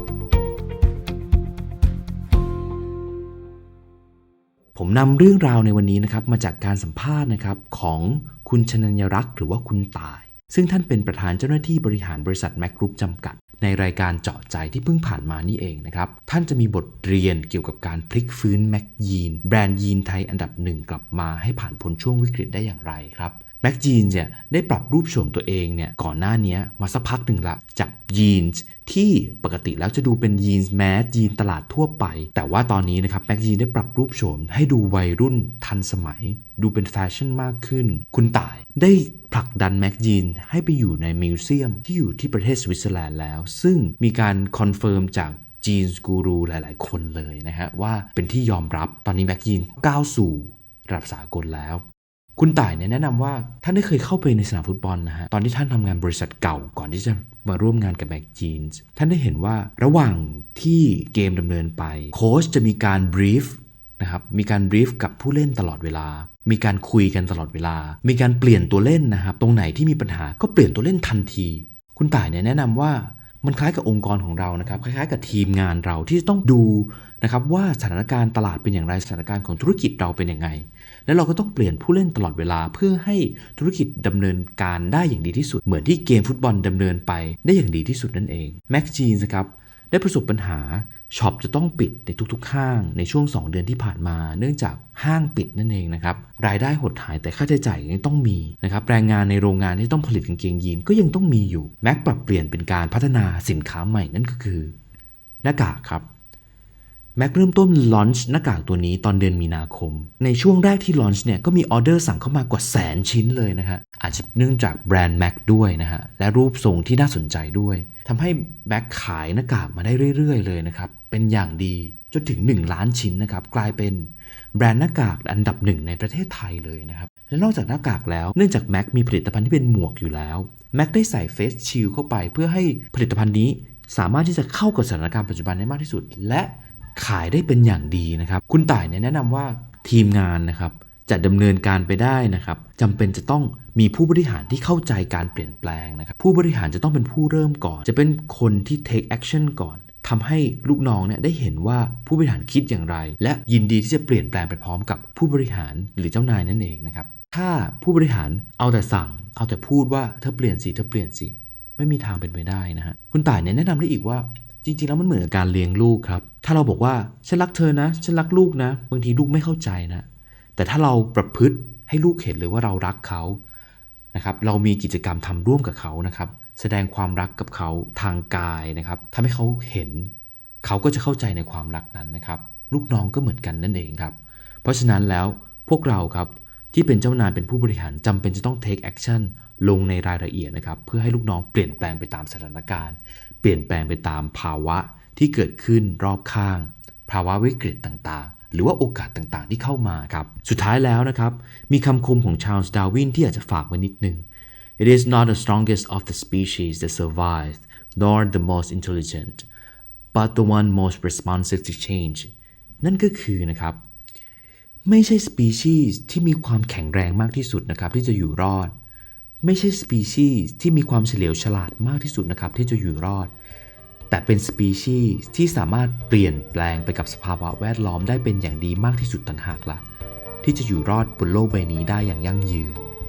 ผมนำเรื่องราวในวันนี้นะครับมาจากการสัมภาษณ์นะครับของคุณชนัญรักษ์หรือว่าคุณตาย ซึ่งท่านเป็นประธานเจ้าหน้าที่บริหารบริษัทแมกกรุ๊ปจำกัด ในรายการเจาะใจที่เพิ่งผ่านมานี่เองนะครับ ท่านจะมีบทเรียนเกี่ยวกับการพลิกฟื้นแมกยีน แบรนด์ยีนไทยอันดับหนึ่งกลับมาให้ผ่านพ้นช่วงวิกฤตได้อย่างไรครับ แม็กจีนเนี่ยได้ปรับรูปโฉมตัวเองเนี่ยก่อนหน้านี้มาสักพักหนึ่งละจากยีนส์ที่ปกติแล้วจะดูเป็นยีนส์แมสยีนตลาดทั่วไป แต่ว่าตอนนี้นะครับแม็กจีนได้ปรับรูปโฉมให้ดูวัยรุ่นทันสมัย ดูเป็นแฟชั่นมากขึ้น คุณต่ายได้ผลักดันแม็กจีนให้ไปอยู่ในมิวเซียมที่อยู่ที่ประเทศสวิตเซอร์แลนด์แล้ว ซึ่งมีการคอนเฟิร์มจากจีนส์กูรูหลาย ๆ คนเลยนะฮะว่าเป็นที่ยอมรับตอนนี้แม็กจีนก้าวสู่ระดับสากลแล้ว คุณต่ายเนี่ยแนะนำว่าท่านได้เคยเข้าไปในสนามฟุตบอลนะฮะ ตอนที่ท่านทำงานบริษัทเก่าก่อนที่จะมาร่วมงานกับแม็กจีนส์ท่านได้เห็นว่าระหว่างที่เกมดำเนินไป โค้ชจะมีการบรีฟนะครับมีการบรีฟกับผู้เล่นตลอดเวลา มีการคุยกันตลอดเวลา มีการเปลี่ยนตัวเล่นนะครับ ตรงไหนที่มีปัญหาก็เปลี่ยนตัวเล่นทันที คุณต่ายเนี่ยแนะนำว่า มันคล้ายกับองค์กรของเรานะครับคล้ายๆ กับทีมงานเราที่ต้องดูนะครับว่าสถานการณ์ตลาดเป็นอย่างไรสถานการณ์ของธุรกิจเราเป็นยังไง แล้วเราก็ต้องเปลี่ยนผู้เล่นตลอดเวลาเพื่อให้ธุรกิจดำเนินการได้อย่างดีที่สุด เหมือนที่เกมฟุตบอลดำเนินไปได้อย่างดีที่สุดนั่นเองแม็กจีนนะครับ ได้ประสบปัญหาช็อปจะต้องปิดในทุกๆ ห้าง ในช่วง 2 เดือนที่ผ่านมา เนื่องจากห้างปิดนั่นเองนะครับรายได้หดหายแต่ค่าใช้จ่ายยังต้องมีนะครับแรงงานในโรงงานที่ต้องผลิตกางเกงยีนก็ยังต้องมีอยู่แม็กปรับเปลี่ยนเป็นการพัฒนาสินค้าใหม่นั่นก็คือ หน้ากากครับ แม็กเริ่มต้นลอนช์หน้ากากตัวนี้ตอนเดือนมีนาคม ในช่วงแรกที่ลอนช์เนี่ยก็มีออเดอร์สั่งเข้ามากว่าแสนชิ้นเลยนะฮะอาจจะเนื่องจากแบรนด์แม็กด้วยนะฮะและรูปทรงที่น่าสนใจด้วยทำให้แม็กขายหน้ากากมาได้เรื่อยๆ เลยนะครับ เป็นอย่างดีจนถึง 1 ล้านชิ้นนะครับกลายเป็นแบรนด์หน้ากากอันดับหนึ่งในประเทศไทยเลยนะครับและนอกจากหน้ากากแล้วเนื่องจากแม็กมีผลิตภัณฑ์ที่เป็นหมวกอยู่แล้วแม็กได้ใส่เฟสชิลเข้าไปเพื่อให้ผลิตภัณฑ์นี้สามารถที่จะเข้ากับสถานการณ์ปัจจุบันได้มากที่สุด และ ขายได้เป็นอย่างดีนะครับ คุณต่ายเนี่ยแนะนำว่าทีมงานนะครับจะดำเนินการไปได้นะครับจำเป็นจะต้องมีผู้บริหารที่เข้าใจการเปลี่ยนแปลงนะครับ ผู้บริหารจะต้องเป็นผู้เริ่มก่อน จะเป็นคนที่ take action ก่อนทำให้ลูกน้องเนี่ยได้เห็นว่าผู้บริหารคิดอย่างไร และยินดีที่จะเปลี่ยนแปลงไปพร้อมกับผู้บริหารหรือเจ้านายนั่นเองนะครับ ถ้าผู้บริหารเอาแต่สั่ง เอาแต่พูดว่าเธอเปลี่ยนสิเธอเปลี่ยนสิไม่มีทางเป็นไปได้นะฮะคุณต่ายเนี่ยแนะนำได้อีกว่า จริงๆแล้วมันเหมือนกับการเลี้ยงลูกครับ ถ้าเราบอกว่าฉันรักเธอนะ ฉันรักลูกนะ บางทีลูกไม่เข้าใจนะ แต่ถ้าเราประพฤติให้ลูกเห็นเลยว่าเรารักเขานะครับ เรามีกิจกรรมทำร่วมกับเขานะครับ แสดงความรักกับเขาทางกายนะครับทำให้เขาเห็น เขาก็จะเข้าใจในความรักนั้นนะครับ ลูกน้องก็เหมือนกันนั่นเองครับ เพราะฉะนั้นแล้วพวกเราครับที่เป็นเจ้านายเป็นผู้บริหารจำเป็นจะต้อง take action ลงในรายละเอียดนะครับ เพื่อให้ลูกน้องเปลี่ยนแปลงไปตามสถานการณ์ เปลี่ยนแปลงไปตามภาวะที่เกิดขึ้นรอบข้าง ภาวะวิกฤตต่างๆ หรือว่าโอกาสต่างๆ ที่เข้ามาครับ สุดท้ายแล้วนะครับ มีคำคมของชาร์ลส์ดาวินที่อยากจะฝากไว้นิดนึง It is not the strongest of the species that survives, nor the most intelligent but the one most responsive to change นั่นก็คือนะครับ ไม่ใช่สปีชีส์ที่มีความแข็งแรงมากที่สุดนะครับ ที่จะอยู่รอด ไม่ใช่สปีชีส์ที่มีความเฉลียวฉลาดมากที่สุดนะครับที่จะอยู่รอด แต่เป็นสปีชีส์ที่สามารถเปลี่ยนแปลงไปกับสภาวะแวดล้อมได้เป็นอย่างดีมากที่สุดต่างหากละ่ะ ที่จะอยู่รอดบนโลกใบนี้ได้อย่างยั่งยืน